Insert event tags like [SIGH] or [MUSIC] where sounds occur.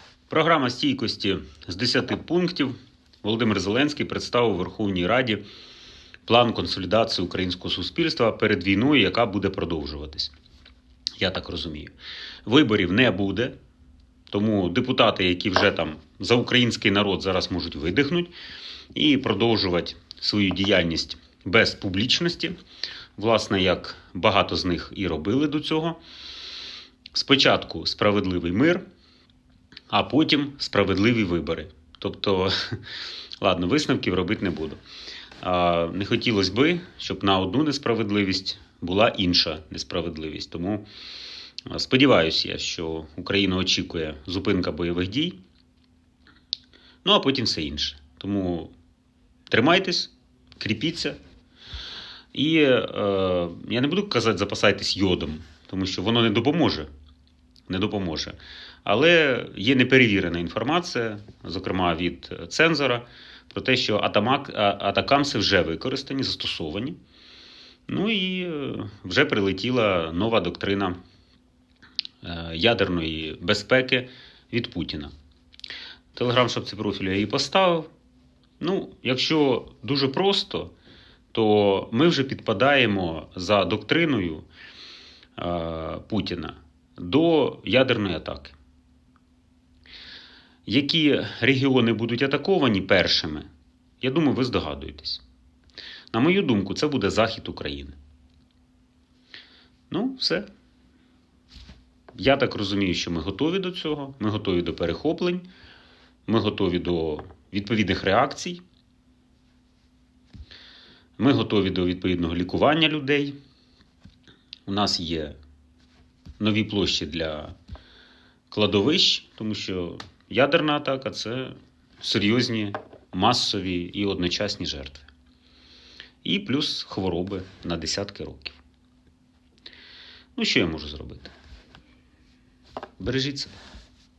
Програма стійкості з 10 пунктів Володимир Зеленський представив Верховній Раді план консолідації українського суспільства перед війною, яка буде продовжуватись. Я так розумію. Виборів не буде, тому депутати, які вже там за український народ зараз можуть видихнути і продовжувати свою діяльність без публічності, власне, як багато з них і робили до цього. Спочатку справедливий мир а потім справедливі вибори. Тобто, [LAUGHS] ладно, висновків робити не буду. Не хотілося би, щоб на одну несправедливість була інша несправедливість. Тому сподіваюся я, що Україна очікує зупинка бойових дій, ну а потім все інше. Тому тримайтесь, кріпіться. І е, я не буду казати, запасайтесь йодом, тому що воно не допоможе. Не допоможе. Але є неперевірена інформація, зокрема від цензора, про те, що атамак, атакамси вже використані, застосовані. Ну і вже прилетіла нова доктрина ядерної безпеки від Путіна. Телеграм шапці профілю я її поставив. Ну, якщо дуже просто, то ми вже підпадаємо за доктриною Путіна до ядерної атаки. Які регіони будуть атаковані першими, я думаю, ви здогадуєтесь. На мою думку, це буде захід України. Ну, все. Я так розумію, що ми готові до цього. Ми готові до перехоплень, ми готові до відповідних реакцій. Ми готові до відповідного лікування людей. У нас є нові площі для кладовищ, тому що ядерна атака це серйозні масові і одночасні жертви. І плюс хвороби на десятки років. Ну, що я можу зробити? Бережіть себе.